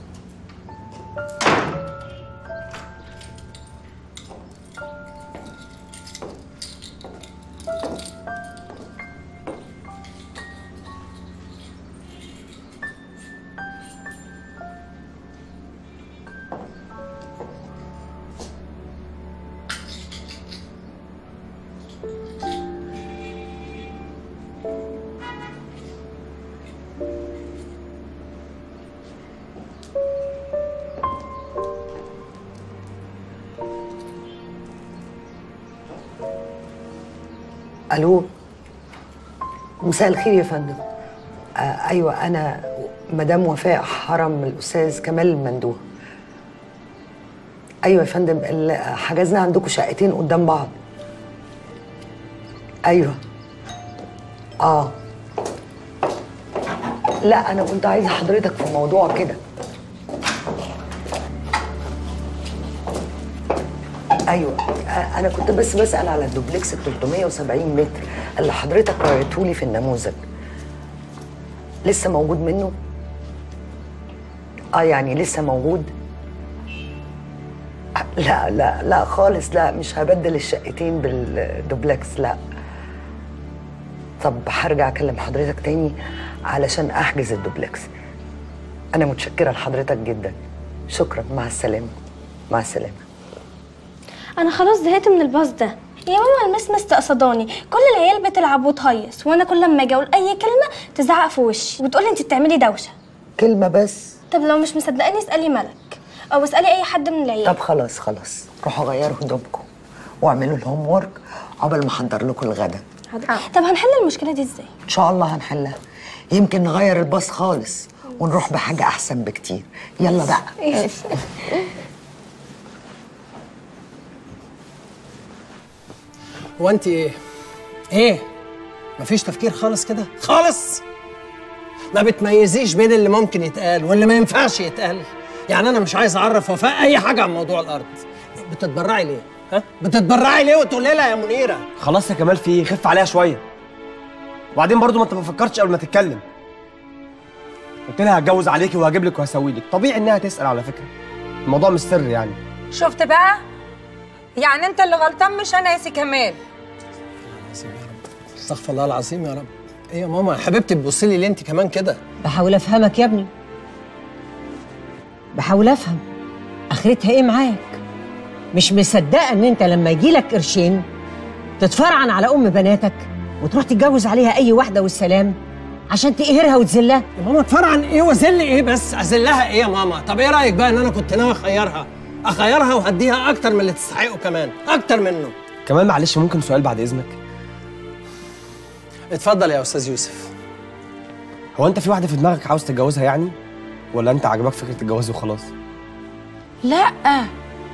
ألو؟ مساء الخير يا فندم. آه أيوه أنا مدام وفاء حرم الأستاذ كمال المندوه أيوه يا فندم حجزنا عندكم شقتين قدام بعض. أيوه. آه. لا أنا كنت عايزة حضرتك في موضوع كده. أيوه. أنا كنت بس بسأل على الدوبلكس ال 370 متر اللي حضرتك وريتهولي في النموذج. لسه موجود منه؟ آه يعني لسه موجود؟ لا لا لا خالص لا مش هبدل الشقتين بالدوبلكس لا. طب هرجع أكلم حضرتك تاني علشان أحجز الدوبلكس أنا متشكرة لحضرتك جدا. شكرا. مع السلامة. مع السلامة. أنا خلاص زهقت من الباص ده. يا ماما المس مستقصداني كل العيال بتلعب وتهيص وأنا كل لما أجي أقول أي كلمة تزعق في وشي. وتقولي انت بتعملي دوشة. كلمة بس. طب لو مش مصدقاني اسألي ملك. أو اسألي أي حد من العيال. طب خلاص خلاص. روحوا غيروا هدومكم. واعملوا الهوم وورك عقبال ما أحضر لكم الغدا. طب هنحل المشكلة دي إزاي؟ إن شاء الله هنحلها. يمكن نغير الباص خالص ونروح بحاجة أحسن بكتير. يلا بقى. هو انت إيه؟ إيه؟ مفيش تفكير خالص كده؟ خالص؟ ما بتميزيش بين اللي ممكن يتقال واللي ما ينفعش يتقال يعني أنا مش عايز أعرف وفاء أي حاجة عن موضوع الأرض بتتبرعي ليه؟ ها؟ بتتبرعي ليه وتقولي لها يا منيرة؟ خلاص يا كمال في خف عليها شوية وبعدين برضو ما انت ما فكرتش قبل ما تتكلم قلت لها هتجوز عليكي وهجيب لك وهسوي لك طبيعي إنها تسأل على فكرة الموضوع مش سر يعني شفت بقى يعني أنت اللي غلطان مش أنا يا سي كمال استغفر الله العظيم يا رب. إيه يا ماما حبيبتي تبصي لي ليه انت كمان كده؟ بحاول افهمك يا ابني. بحاول افهم. اخرتها إيه معاك؟ مش مصدقة ان انت لما يجيلك قرشين تتفرعن على ام بناتك وتروح تتجوز عليها اي واحدة والسلام عشان تقهرها وتذلها؟ يا ماما اتفرعن إيه واذل إيه بس؟ اذلها إيه يا ماما؟ طب إيه رأيك بقى ان أنا كنت ناوي اخيرها؟ اخيرها وهديها أكتر من اللي تستحقه كمان أكتر منه. كمان معلش ممكن سؤال بعد إذنك؟ اتفضل يا أستاذ يوسف. هو أنت في واحدة في دماغك عاوز تتجوزها يعني؟ ولا أنت عجبك فكرة الجواز وخلاص؟ لا